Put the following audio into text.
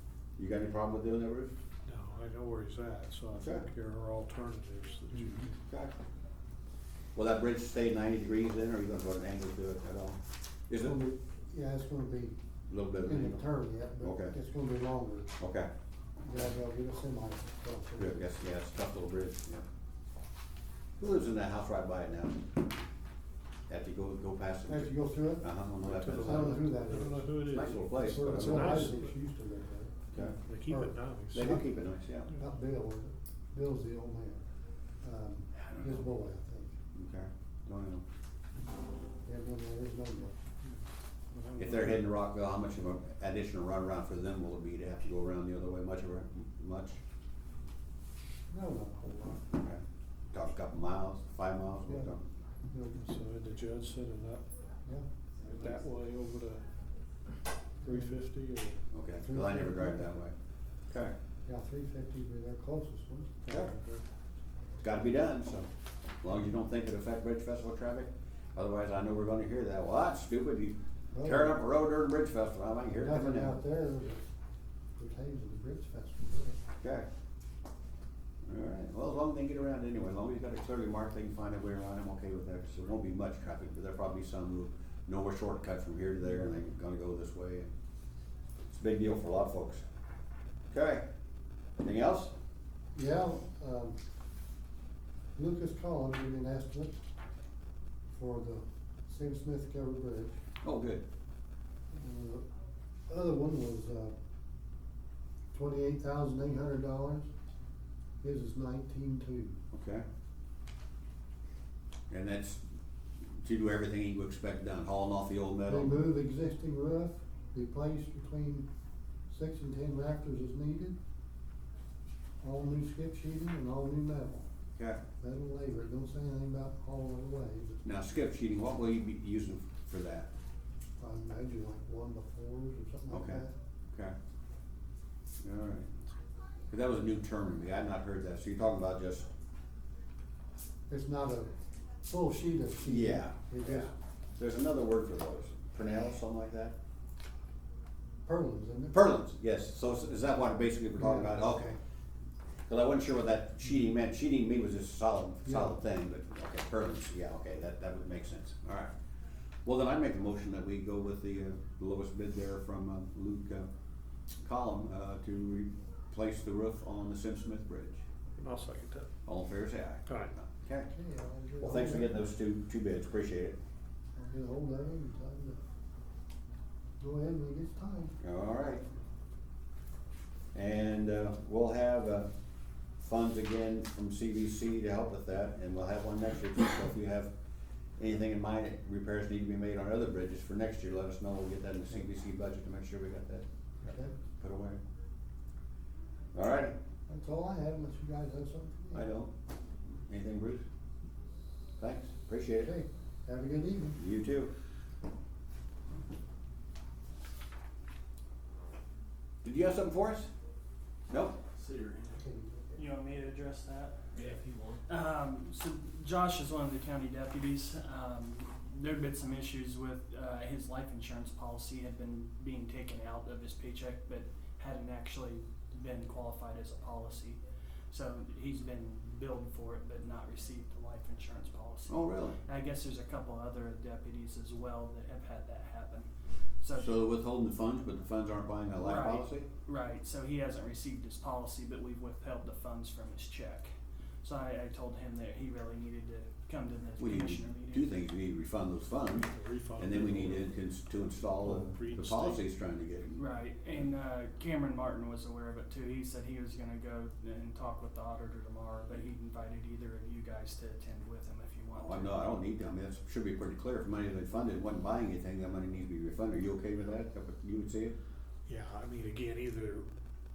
You got any problem with doing that roof? No, I know where he's at, so I Okay. think there are alternatives that you can Okay. Will that bridge stay ninety degrees then, or are you gonna go at an angle to it at all? Is It's it a gonna be- Yeah, it's gonna be little bit of an in the angle? turn yet, but Okay. it's gonna be longer, Okay, yeah, they'll get a semi. across there. good, yes, yeah, it's a tough little bridge, yeah. Who lives in that house right by it now? After you go, go past it? As you go through it, Uh-huh, on the Right left to hand the side. I don't know who that I don't know is. who it is. Nice little place, but I It's mean, one of nice. those that used to live there, Okay. They keep it They nice. do keep it nice, yeah, not Bill, was it? Bill's the old man, um, his boy, I think, okay, don't know. yeah, no, there is no one. If they're heading to Rockville, how much of an additional runaround for them will it be to have to go around the other way, much of a, much? No, not a whole lot, Okay. Talk a couple miles, five miles, what Yeah. talk? no, So the judge set it up yeah. that way over to three fifty or? Okay, well, I never drive that way. Okay. Yeah, three fifty would be their closest one. Yeah. It's gotta be done, so, as long as you don't think it affect Bridge Festival traffic, otherwise I know we're gonna hear that, well, that's stupid, you Well, tearing up a road during Bridge Festival, I might hear it coming Nothing out. out there, pertains to the Bridge Festival. Okay. Alright, well, as long as they get around anyway, as long as you got it clearly marked, they can find a way around, I'm okay with that, because there won't be much traffic, but there'll probably be some who know a shortcut from here to there, and they're gonna go this way. It's a big deal for a lot of folks. Okay, anything else? Yeah, um, Lucas Collins did an estimate for the Sam Smith covered bridge. Oh, good. And The other one was, uh, twenty-eight thousand eight hundred dollars. His is nineteen-two. Okay. And that's to do everything you would expect done, hauling off the old metal? Remove existing roof, replace between six and ten rafters as needed. All new skip sheeting and all new metal. Okay, Metal labor, It don't say anything about hauling it away, but now skip sheeting, what will you be using for that? I imagine like one to fours or something like Okay. that. Okay. All right. 'Cause that was a new term to me, I had not heard that, so you're talking about just, It's not a full sheet of sheet. yeah, It's yeah. just There's another word for those, pernel, something like that? purlins, isn't it? Purlins, yes, so is- is that what basically we're talking Yeah. about, okay. Cause I wasn't sure what that cheating meant, cheating to me was just a solid, solid thing, but, okay, purlins, yeah, okay, that, that would make sense, alright. Well, then I make a motion that we go with the, uh, the lowest bid there from, uh, Luke, uh, Collum, uh, to replace the roof on the Sim Smith Bridge. I'll second that. All in favor, say aye. Aye. Okay, Okay, I'll get well, thanks for ahold of- getting those two, two bids, appreciate it. I'll get ahold of him and tell him to go ahead when he gets time. All right. And uh, we'll have uh, funds again from CVC to help with that, and we'll have one next year. too. So if you have anything in mind, that repairs need to be made on other bridges for next year, let us know. We'll get that in the CVC budget to make sure we got that Okay, put away. All right, that's all I have, unless you guys have something. I don't. Anything, Bruce? Thanks, appreciate it. Okay, have a good evening. You too. Did you have something for us? Nope? You want me to address that? Yeah, if you want. Um, so Josh is one of the county deputies. Um, there'd been some issues with, uh, his life insurance policy had been being taken out of his paycheck, but hadn't actually been qualified as a policy. So he's been billed for it, but not received the life insurance policy. Oh, really? I guess there's a couple other deputies as well that have had that happen. So, So they're withholding the funds, but the funds aren't buying a life Right. policy? right, so he hasn't received his policy, but we've withheld the funds from his check. So I, I told him that he really needed to come to the We need to commissioner do meeting. things, we need to refund those funds, Refund and then we it need or- to, ins- to install the, the Reinstate. policies trying to get. Right, and uh, Cameron Martin was aware of it too. He said he was gonna go and talk with the auditor tomorrow, but he invited either of you guys to attend with him if you want Oh, to. no, I don't need to, I mean, that should be pretty clear, if money's been funded, wasn't buying anything, that money needs to be refunded, are you okay with that, That what you would see it? Yeah, I mean, again, either